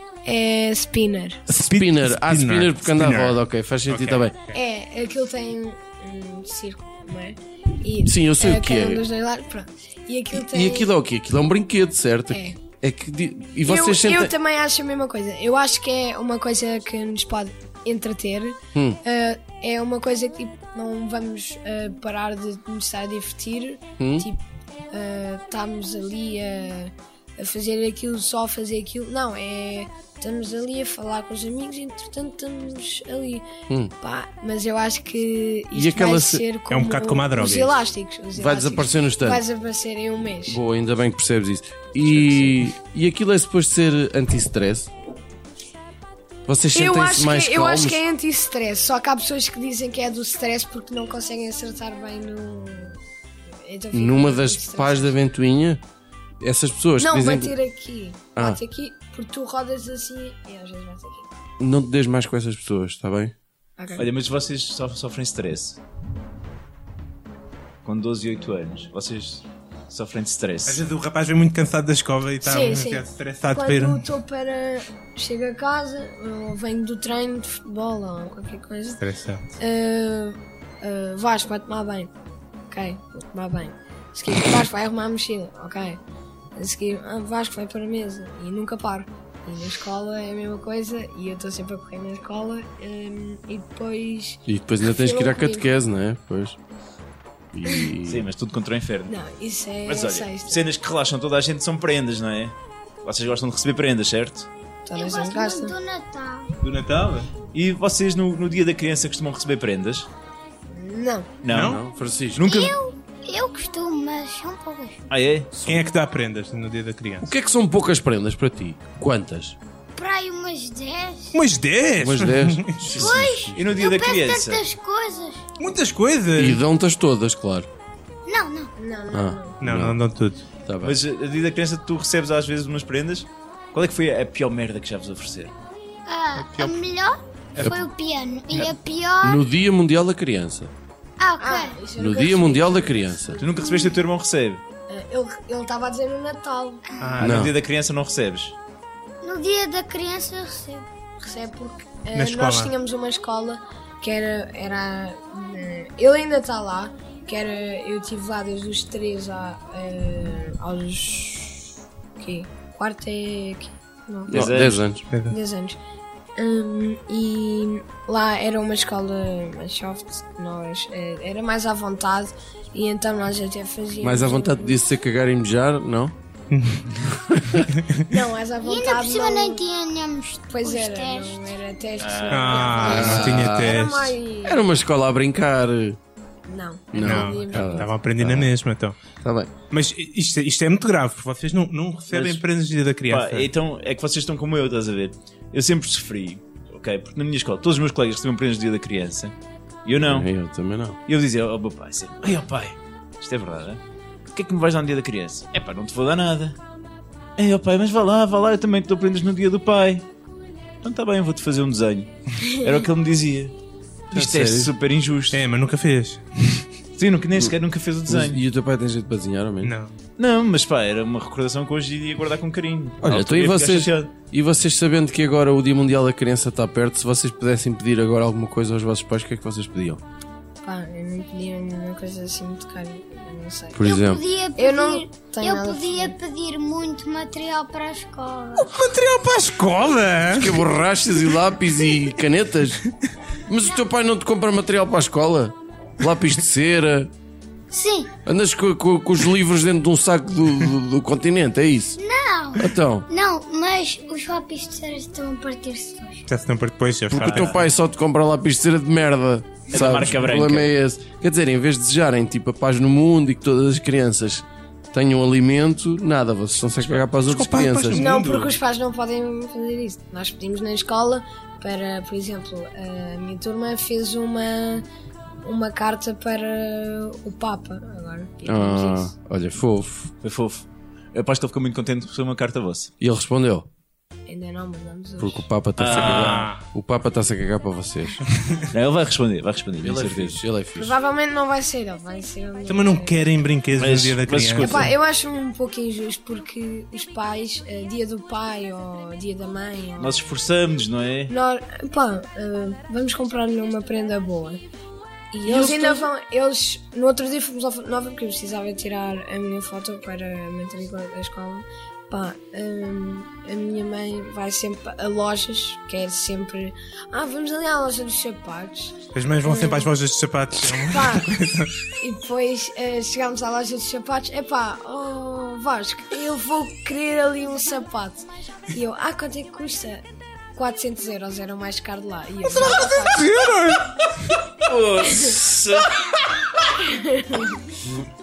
é spinner. Spinner. Ah, spinner porque anda à Spinner. roda, ok, faz sentido tá Ok. também. É, aquilo tem um círculo, não é? E, Sim, eu sei eh, o que cada é. um dos dois lados, pronto. E aquilo tem... E aquilo é o quê? Aquilo é um brinquedo, certo? É. É que. di- E Eu- vocês eu, sentem. também acho a mesma coisa. Eu acho que é uma coisa que nos pode entreter. Hum. Ah, é uma coisa que tipo, não vamos ah, parar de nos estar a divertir. Hum. Tipo, ah, estamos ali a, a fazer aquilo, só a fazer aquilo. Não, é. Estamos ali a falar com os amigos e entretanto estamos ali. Pá, mas eu acho que isto Hum. aquela vai se- ser É como um bocado como a droga, Os isso. elásticos. os Vai elásticos. desaparecer no instante. Vai desaparecer em um mês. Boa, ainda bem que percebes isso. E, e aquilo é suposto ser anti-stress? Vocês Eu sentem-se acho, mais que, eu calmos? acho que é anti-stress, só que há pessoas que dizem que é do stress porque não conseguem acertar bem no. Então fica Numa das anti-stress. pás da ventoinha, essas pessoas que Não, dizem bater aqui. Ah. Bate aqui, porque tu rodas assim e às vezes bate aqui. não te des mais com essas pessoas, está bem? Ok. Olha, mas vocês so- sofrem stress. Com 12 e 8 anos, vocês sofrem de Às stress. vezes o rapaz vem muito cansado da escola e está Sim, um sim. bocado estressado para ir. Quando estou para. Chego a casa, ou venho do treino de futebol ou qualquer coisa. Estressado. Uh, uh, Vasco vai tomar banho. Ok, vou tomar banho. A seguir, Vasco vai arrumar a mochila. Ok. A seguir, ah, Vasco vai para a mesa. E nunca paro. E na escola é a mesma coisa. E eu estou sempre a correr na escola. hum, e depois. E depois ainda tens que ir à Refiro comigo. catequese, não é? Pois. E- Sim, mas tudo contra o inferno. Não, isso é mas olha, sexta. cenas que relaxam toda a gente são prendas, não é? Vocês gostam de receber prendas, certo? Toda a Eu gente gosto gasta. muito do Natal. Do Natal? E vocês no, no dia da criança costumam receber prendas? Não. Não? Não, Francisco. Nunca. Eu costumo, mas são poucas. Ah, é? Quem é que dá prendas no dia da criança? O que é que são poucas prendas para ti? Quantas? Para aí umas 10. Umas É 10! Umas 10? Pois! E no dia Eu da peço criança? tantas coisas. Muitas e coisas! dão-te as todas, claro. Não, não. Não, não. Ah, Não, não dão tudo. está bem. Mas a a dia da criança tu recebes às vezes umas prendas? Qual é que foi a a pior merda que já vos ofereceram? É Ah, a melhor foi o piano. E a pior. No Dia Mundial da Criança. Ah, Ah, ok. isso eu No nunca Dia recebi. Mundial da Criança. Tu nunca recebeste e o teu irmão recebe. Ah, ele- Ele estava a dizer no Natal. Ah, Ah, Não. no dia da criança não recebes. No dia da criança eu recebo. Recebe porque eh, Na escola. nós tínhamos uma escola que era. era eh, ele ainda está lá, que era. Eu estive lá desde os 3 a, eh, aos. quê? Quarto é. quê? Não, Não, É. Dez anos. 10 anos. 10 anos. Hum, e lá era uma escola mais soft, nós eh, era mais à vontade e então nós até fazíamos. Mais à vontade de ser cagar e mijar, não? um- Não, mais à E ainda por vontade. cima não- nem tínhamos Pois os era, testes. não era testes. Ah, não tinha era testes. mais. Era uma escola a brincar. Não, Não, não. cara. Estava a aprender na mesma, então. Está Tá bem. Mas isto, isto é muito grave, porque vocês não, não recebem Mas- prendas da criança. Pá, então é que vocês estão como eu, estás a ver? Eu sempre sofri, ok? Porque na minha escola todos os meus colegas recebiam prendas do dia da criança e eu não. Eu também não. E eu dizia ao meu pai assim: Ai, ó pai, isto é verdade, é? O que é que me vais dar no dia da criança? É pá, não te vou dar nada. Ei, ó pai, mas vá lá, vá lá, eu também te dou prendas no dia do pai. Então tá bem, eu vou-te fazer um desenho. Era o que ele me dizia. Isto é Tá sério? super injusto. É, mas nunca fez. Sim, nunca, nem sequer nunca fez o desenho. E o teu pai tem jeito para desenhar, ou menos? Não. Não, mas pá, era uma recordação que hoje iria guardar com carinho. Olha, Ah, então e ia ficar vocês, chateado. e vocês sabendo que agora o Dia Mundial da Criança está perto, se vocês pudessem pedir agora alguma coisa aos vossos pais, o que é que vocês pediam? Pá, eu não podia nenhuma coisa assim muito cara. Eu não sei. Por Eu exemplo, podia pedir, Eu não tenho eu nada a podia pedir muito material para a escola. Material para a escola! que é borrachas e lápis e canetas? Mas o teu pai não te compra material para a escola? Lápis de cera? Sim, Andas co- co- com, os livros dentro de um saco do, do- do continente, é isso? não. Então, Não, mas os lápis de cera estão a partir-se dois. Já se estão para depois, já porque o está. teu pai só te compra lápis de cera de merda. da sabes? marca o branca. problema é esse. Quer dizer, em vez de desejarem tipo a paz no mundo e que todas as crianças tenham alimento, nada, vocês estão-se a cagar para as outras pá, paz no crianças. Não, mundo. porque os pais não podem fazer isso. Nós pedimos na escola para, por exemplo, a minha turma fez uma, uma carta para o Papa. Agora, pedimos Ah, isso. olha, fofo. Foi fofo. Eu aposto que ele ficou muito contente por ser uma carta vossa. E ele respondeu: Ainda não mandamos hoje. Porque o Papa está-se a Ah. cagar. O Papa está-se a cagar para vocês. Não, ele vai responder, vai responder, tenho certeza. ele é fixe. Provavelmente não vai ser ele, vai ser ele. Também não querem brinquedos Mas- no dia da mas criança. escuta. Epá, eu acho um pouco injusto porque os pais, eh, dia do pai ou dia da mãe, ou- Nós esforçamos, não é? Nós, pá, ah, vamos comprar-lhe uma prenda boa. E eles, ainda vão. Eles, no outro dia fomos ao Fonte Nova porque eu precisava tirar a minha foto para a matrícula da escola. Pá, ah, a minha mãe vai sempre a lojas, quer sempre. Ah, vamos ali à loja dos sapatos. As mães vão sempre às lojas de sapatos. Pá, e depois eh, chegámos à loja dos sapatos. Epá, oh Vasco, eu vou querer ali um sapato. E eu, ah, quanto é que custa? 400 euros, era o mais caro de lá. E eu, Poxa.